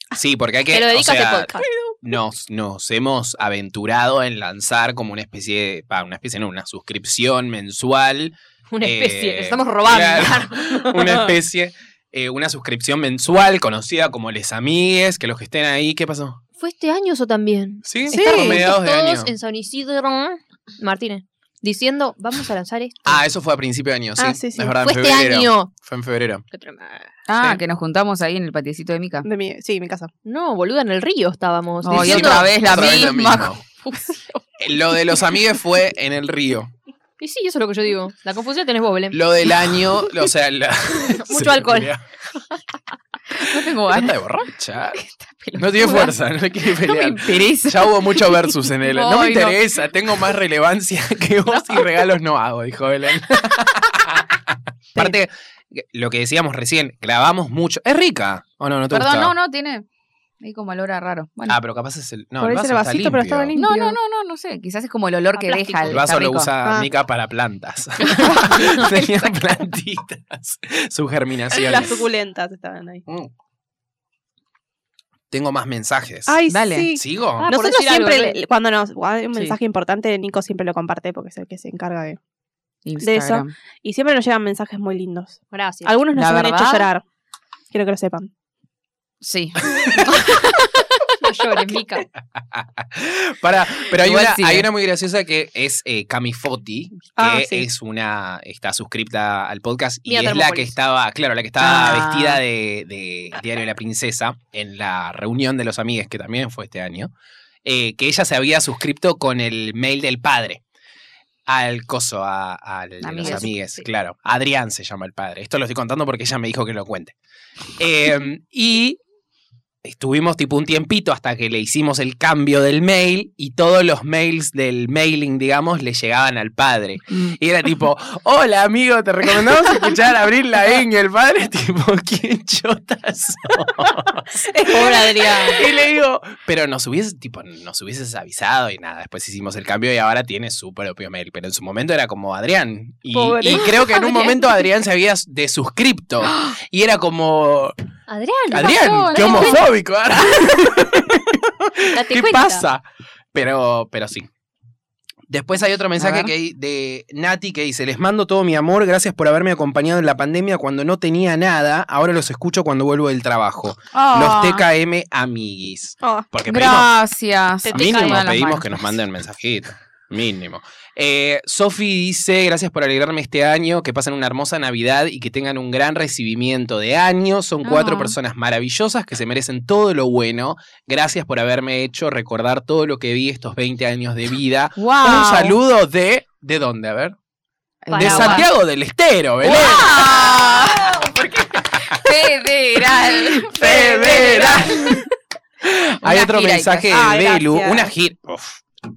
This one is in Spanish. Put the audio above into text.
Sí, porque hay que. Que lo o dedicas sea, eh, al podcast. nos, nos hemos aventurado en lanzar como una especie de. pa, una especie, no, una suscripción mensual. Una especie. eh, estamos robando. claro, una especie eh, una suscripción mensual conocida como Les Amigues, que los que estén ahí, ¿qué pasó? ¿Fue este año eso también? Sí, Sí. a Juntos mediados de Todos año. en San Isidro Martínez, diciendo, vamos a lanzar esto. Ah, eso fue a principio de año, sí. Ah, sí, sí. Es verdad, Fue en este febrero. año. Fue en febrero. Qué tremendo. Ah, Sí. que nos juntamos ahí en el patiecito de Mica. De mi, sí, mi casa. No, boluda, en el río estábamos. Oh, y diciendo- otra vez la lo misma mismo. Eh, Lo de los amigues fue en el río. Y sí, eso es lo que yo digo. La confusión tenés vos, Belén. Lo del año, o sea, la- Mucho alcohol. Julia, No tengo ya está ganas. de borracha. No tiene fuerza, no le quiere No me pelear. interesa. Ya hubo mucho versus en el. No, me Ay, no. interesa, tengo más relevancia que vos y regalos no hago, dijo Belén. Aparte, lo que decíamos recién, grabamos mucho. Es rica. ¿O no? No te Perdón, gusta? no, no, tiene. Ahí como olor a raro. Bueno. Ah, pero capaz es el. No, Por el ahí vaso, es el está vasito, pero estaba limpio. no, no, no, no, no sé. Quizás es como el olor A que Ah, plástico. deja El el vaso lo rico. usa Ah. Mica para plantas. Tenía plantitas. Sus Las germinaciones. suculentas estaban ahí. Mm. Tengo más mensajes. Ay, Dale. sí. ¿Sigo? Ah, por Nosotros decir algo, siempre, re- le- cuando nos cuando hay un Sí. mensaje importante, Nico siempre lo comparte porque es el que se encarga de. Instagram. Y siempre nos llegan mensajes muy lindos. Gracias. Algunos nos La han verdad- hecho llorar. Quiero que lo sepan. Sí. No llores, Mica. Pará, pero hay Igual una, sigue. hay una muy graciosa que es eh, Camifoti, que Ah, sí. es una, está suscripta al podcast y Mía es la que Termópolis. estaba, claro, la que estaba Ah. vestida de, de Diario de la Princesa en la reunión de los amigues, que también fue este año, eh, que ella se había suscripto con el mail del padre. Al coso, a, al de los Amigues. amigues, Sí. claro. Adrián se llama el padre. Esto lo estoy contando porque ella me dijo que lo cuente. Eh, y estuvimos tipo un tiempito hasta que le hicimos el cambio del mail y todos los mails del mailing, digamos, le llegaban al padre. Mm. Y era tipo, hola amigo, te recomendamos escuchar abrir la ñ. El padre tipo, ¿quién chotas? Pobre Adrián. Y le digo, pero nos hubieses, tipo, nos hubieses avisado y nada, después hicimos el cambio y ahora tiene su propio mail. Pero en su momento era como Adrián. Y, Pobre. y creo que en un momento Adrián se había desuscripto. Y era como, Adrián, ¿qué Adrián, pasó? qué Date cuenta, homofóbico. date ¿Qué cuenta. pasa? Pero, pero sí. Después hay otro mensaje ver. que hay de Nati que dice, les mando todo mi amor, gracias por haberme acompañado en la pandemia cuando no tenía nada, ahora los escucho cuando vuelvo del trabajo. Los TKM amiguis. Ah. Porque pedimos, Ah. Gracias. Te Me mínimo caen las pedimos manos. que nos manden mensajito. Mínimo. Eh, Sofi dice, gracias por alegrarme este año, que pasen una hermosa Navidad y que tengan un gran recibimiento de año. Son cuatro Ah. personas maravillosas que se merecen todo lo bueno. Gracias por haberme hecho recordar todo lo que vi estos 20 años de vida. Wow. Un saludo de... ¿De dónde? A ver. De Paraguay. Santiago del Estero, Belén. Federal. Federal. Hay Una otro gira, mensaje de Ah, Belu. gracias. Una gira. Uf.